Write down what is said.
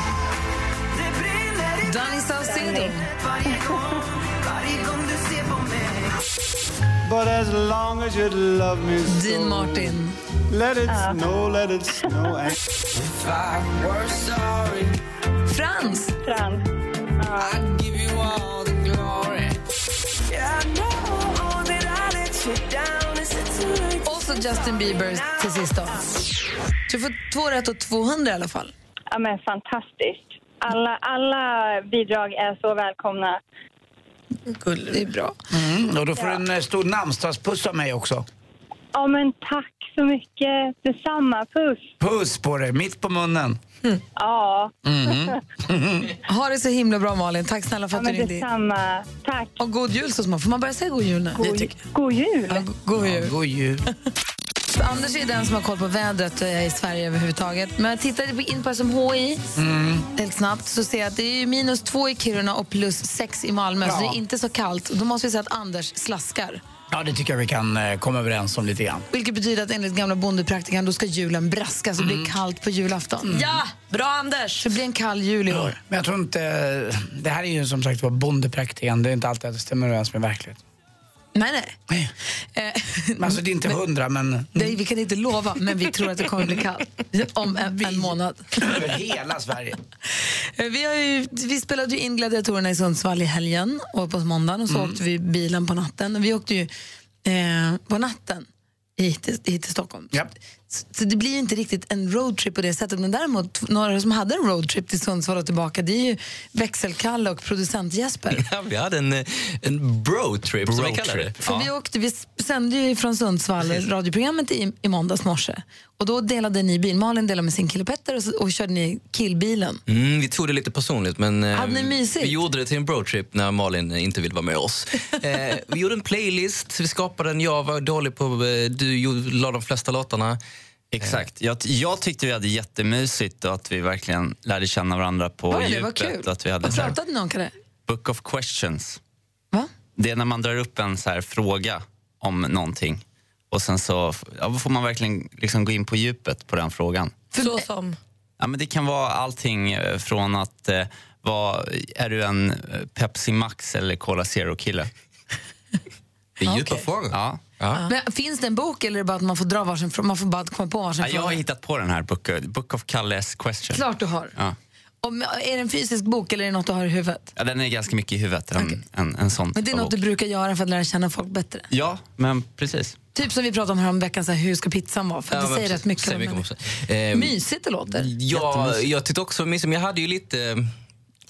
Danny Saucedo. But as long as you love me so, Dean Martin. let it snow, let it snow. And Frans. Frans. Och så Justin Bieber till sist. Då. Så du får två rätt och 200 i alla fall. Ja, men fantastiskt. Alla, alla bidrag är så välkomna. Det är bra. Mm, och då får du en eh, stor namnsdagspuss av mig också. Ja, men tack så mycket. Detsamma. Puss. Puss på dig, mitt på munnen. Mm-hmm. Ja, Mm. Ha det så himla bra, Malin. Tack snälla för ja att du men ringde in. detsamma. Tack. Och god jul så småningom. Får man börja säga god jul nu? God, god jul. Ja, god jul. God jul. Anders är den som har koll på vädret eh, i Sverige överhuvudtaget. Men jag tittade på- in på SMHI Mm. helt snabbt så ser jag att det är ju minus två i Kiruna och plus sex i Malmö. Så det är inte så kallt. Då måste vi säga att Anders slaskar. Ja, det tycker jag vi kan eh, komma överens om lite grann. Vilket betyder att enligt gamla bondepraktikan då ska julen braska så det Mm. blir kallt på julafton. Ja, bra Anders. Det blir en kall jul i år. Men jag tror inte... eh, Det här är ju som sagt var bondepraktiken. Det är inte alltid att det stämmer överens med verkligheten. Nej, nej. Eh, Men alltså det är inte hundra, men... nej, vi kan inte lova, men vi tror att det kommer bli kallt om en, en månad. Över hela Sverige. Eh, Vi, har ju, vi spelade ju in Gladiatorerna i Sundsvall i helgen och på måndagen och så åkte vi bilen på natten. Vi åkte ju eh, på natten hit till, hit till Stockholm. Ja. Så, så det blir ju inte riktigt en roadtrip på det sättet. Men däremot, några som hade en roadtrip till Sundsvall och tillbaka det är ju växelkalle och producent Jesper. Ja, vi hade en, eh, en bro-trip som vi kallar det. För vi, åkte, vi sände ju från Sundsvall radioprogrammet i, i måndags morse. Och då delade ni bil. Malin delade med sin kille Petter och, så, och körde ni killbilen. Mm, vi tog det lite personligt, men eh, Hade ni mysigt? vi gjorde det till en broadtrip när Malin eh, inte ville vara med oss. Eh, vi gjorde en playlist, vi skapade den. Jag var dålig på... eh, Du gjorde- la de flesta låtarna. Exakt. Jag, jag tyckte vi hade jättemysigt och att vi verkligen lärde känna varandra på Var det det? djupet. Vad kul. Att vi hade och så här, pratade ni om det? book of questions. Va? Det är när man drar upp en så här fråga om någonting och sen så ja, då får man verkligen liksom gå in på djupet på den frågan. Så som. Ja, men det kan vara allting eh, från att eh, vad, är du en eh, Pepsi Max eller Cola Zero-kille? Det är djupa frågor. Ja. Ja. Men finns det en bok eller är det bara att man får, dra varsin, frå- man får bara komma på varsin Ja, jag har fråga? hittat på den här, Book, Book of Kalles Question. Alltså, Klart du har. Ja. Om, är det en fysisk bok eller är det något du har i huvudet? Ja, den är ganska mycket i huvudet, en, en, en sån Men det är typ av något du bok. brukar göra för att lära känna folk bättre. Ja, men precis. Typ som vi pratade om häromveckan, så här, hur ska pizzan vara? För Ja, det men säger rätt precis. mycket Säger om mycket en. om- Ehm, Mysigt det låter. Ja, jag tyckte också men Jag hade ju lite...